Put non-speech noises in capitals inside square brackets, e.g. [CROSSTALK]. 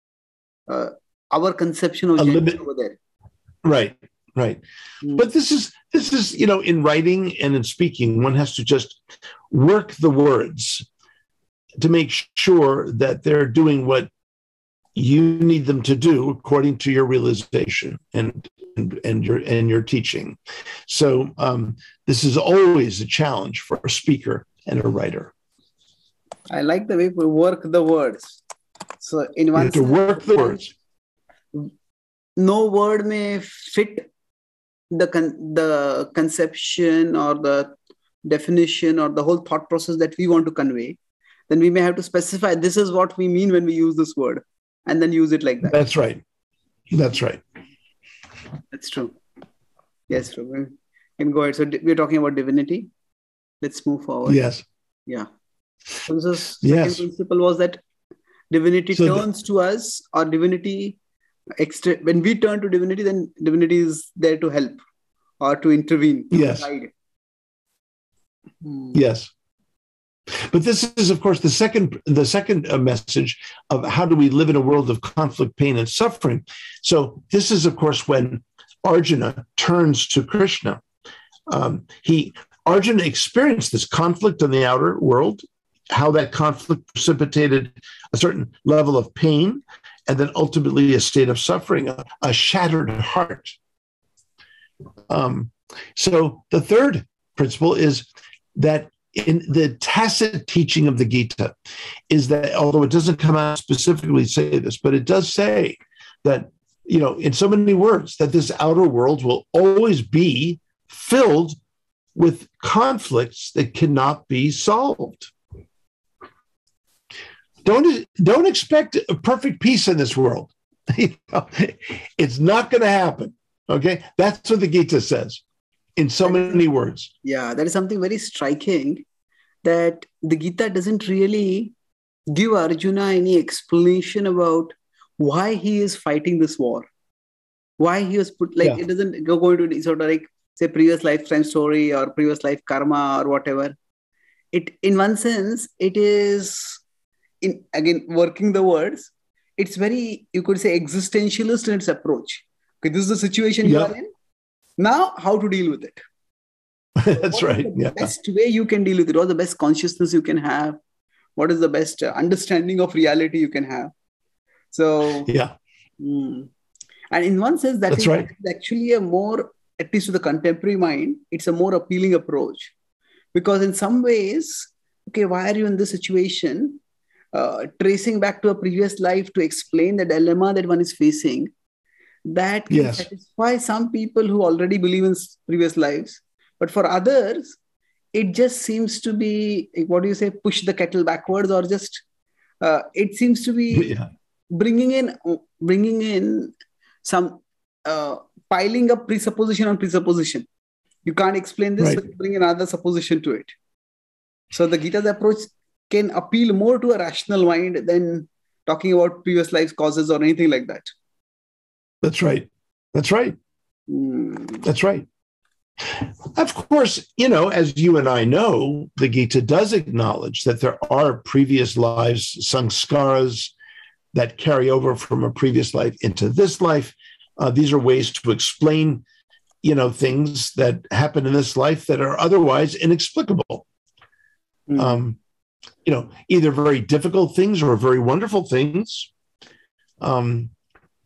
uh, our conception of A gender limit- over there. Right, right. Mm. But this is this is you know in writing and in speaking, one has to just work the words to make sure that they're doing what you need them to do according to your realization and and, and your and your teaching. So um, this is always a challenge for a speaker and a writer. I like the way we work the words. So in one to work the words. no word may fit the con- the conception or the definition or the whole thought process that we want to convey then we may have to specify this is what we mean when we use this word and then use it like that That's right. That's right. that's true yes true can go ahead so we're talking about divinity let's move forward Yes. yeah so this second Yes. principle was that divinity So the- turns to us or divinity extra when we turn to divinity then divinity is there to help or to intervene to Yes. Hmm. Yes. But this is, of course, the second the second uh, message of how do we live in a world of conflict, pain, and suffering. So this is, of course, when Arjuna turns to Krishna. Um, he Arjuna experienced this conflict in the outer world, how that conflict precipitated a certain level of pain, and then ultimately a state of suffering, a, a shattered heart. Um, so the third principle is that in the tacit teaching of the Gita is that although it doesn't come out specifically say this, but it does say that you know in so many words that this outer world will always be filled with conflicts that cannot be solved. Don't don't expect a perfect peace in this world. [LAUGHS] You know, it's not going to happen. Okay, that's what the Gita says in so many words. yeah that is something very striking that the gita doesn't really give arjuna any explanation about why he is fighting this war. Why he was put like Yeah. it doesn't go into any sort of like say previous lifetime story or previous life karma or whatever. It in one sense it is in again working the words it's very you could say existentialist in its approach. Okay this is the situation you are in now how to deal with it [LAUGHS] That's what right. the Yeah. best way you can deal with it what's the best consciousness you can have what is the best uh, understanding of reality you can have so Yeah. mm. and in one sense that That's is right. actually a more at least to the contemporary mind it's a more appealing approach because in some ways okay why are you in this situation uh, tracing back to a previous life to explain the dilemma that one is facing that can Yes. satisfy some people who already believe in previous lives but for others it just seems to be what do you say push the kettle backwards or just uh, it seems to be [LAUGHS] Yeah. bringing in bringing in some uh, piling up presupposition on presupposition you can't explain this Right. so bring another supposition to it so the gita's approach can appeal more to a rational mind than talking about previous life causes or anything like that. That's right. That's right. Mm. That's right. Of course, you know, as you and I know, the Gita does acknowledge that there are previous lives, sanskaras, that carry over from a previous life into this life. Uh, these are ways to explain, you know, things that happen in this life that are otherwise inexplicable. Mm. Um, you know, either very difficult things or very wonderful things. Um,